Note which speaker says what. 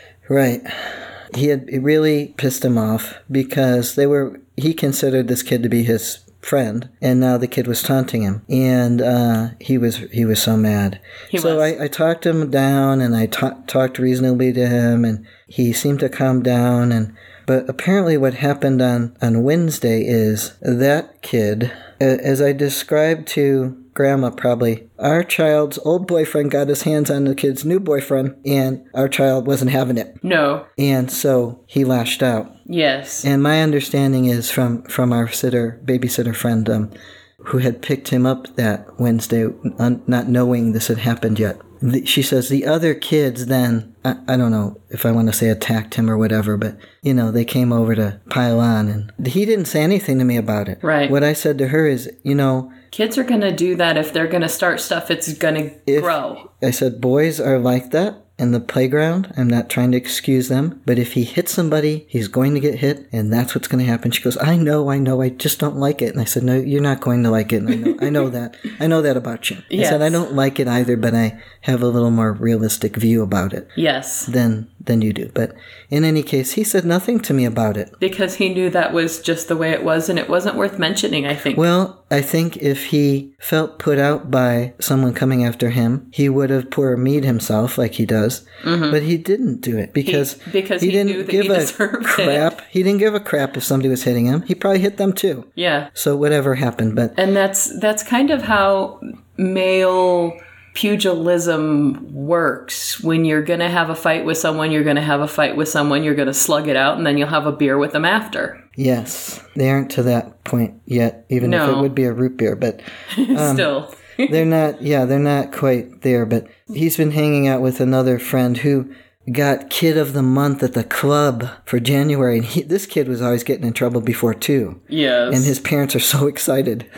Speaker 1: Right. He had it really pissed him off because they were he considered this kid to be his friend and now the kid was taunting him and uh, he was he was so mad
Speaker 2: He
Speaker 1: so
Speaker 2: was.
Speaker 1: I, I talked him down and i ta- talked reasonably to him and he seemed to calm down and but apparently what happened on on wednesday is that kid a- as i described to grandma probably our child's old boyfriend got his hands on the kid's new boyfriend and our child wasn't having it
Speaker 2: No,
Speaker 1: and so he lashed out.
Speaker 2: Yes.
Speaker 1: And my understanding is from from our sitter babysitter friend um, who had picked him up that Wednesday, un- not knowing this had happened yet. The, she says the other kids then I, I don't know if I want to say attacked him or whatever, but you know they came over to pile on and he didn't say anything to me about it.
Speaker 2: Right.
Speaker 1: What I said to her is, you know,
Speaker 2: Kids are going to do that if they're going to start stuff, it's going to
Speaker 1: If-
Speaker 2: grow.
Speaker 1: I said, boys are like that in the playground. I'm not trying to excuse them, but if he hits somebody, he's going to get hit, and that's what's going to happen. She goes, I know, I know, I just don't like it. And I said, No, you're not going to like it. And I know, I know that. I know that about you. I said, I
Speaker 2: Yes.
Speaker 1: don't like it either, but I have a little more realistic view about it
Speaker 2: Yes.
Speaker 1: than than you do. But in any case, he said nothing to me about it.
Speaker 2: Because he knew that was just the way it was and it wasn't worth mentioning, I think.
Speaker 1: Well, I think if he felt put out by someone coming after him, he would have poor mead himself like he does. But he didn't do it because
Speaker 2: Mm-hmm. because he
Speaker 1: didn't
Speaker 2: knew that
Speaker 1: give
Speaker 2: he
Speaker 1: a
Speaker 2: deserved it.
Speaker 1: crap. He didn't give a crap if somebody was hitting him. He probably hit them too.
Speaker 2: yeah.
Speaker 1: So whatever happened, but
Speaker 2: And that's that's kind of how male pugilism works. When you're going to have a fight with someone, you're going to have a fight with someone, you're going to slug it out and then you'll have a beer with them after.
Speaker 1: yes, they aren't to that point yet. Even if it
Speaker 2: No.
Speaker 1: would be a root beer, but Um,
Speaker 2: Still.
Speaker 1: they're not yeah they're not quite there but he's been hanging out with another friend who got kid of the month at the club for january and he, this kid was always getting in trouble before too
Speaker 2: Yes.
Speaker 1: and his parents are so excited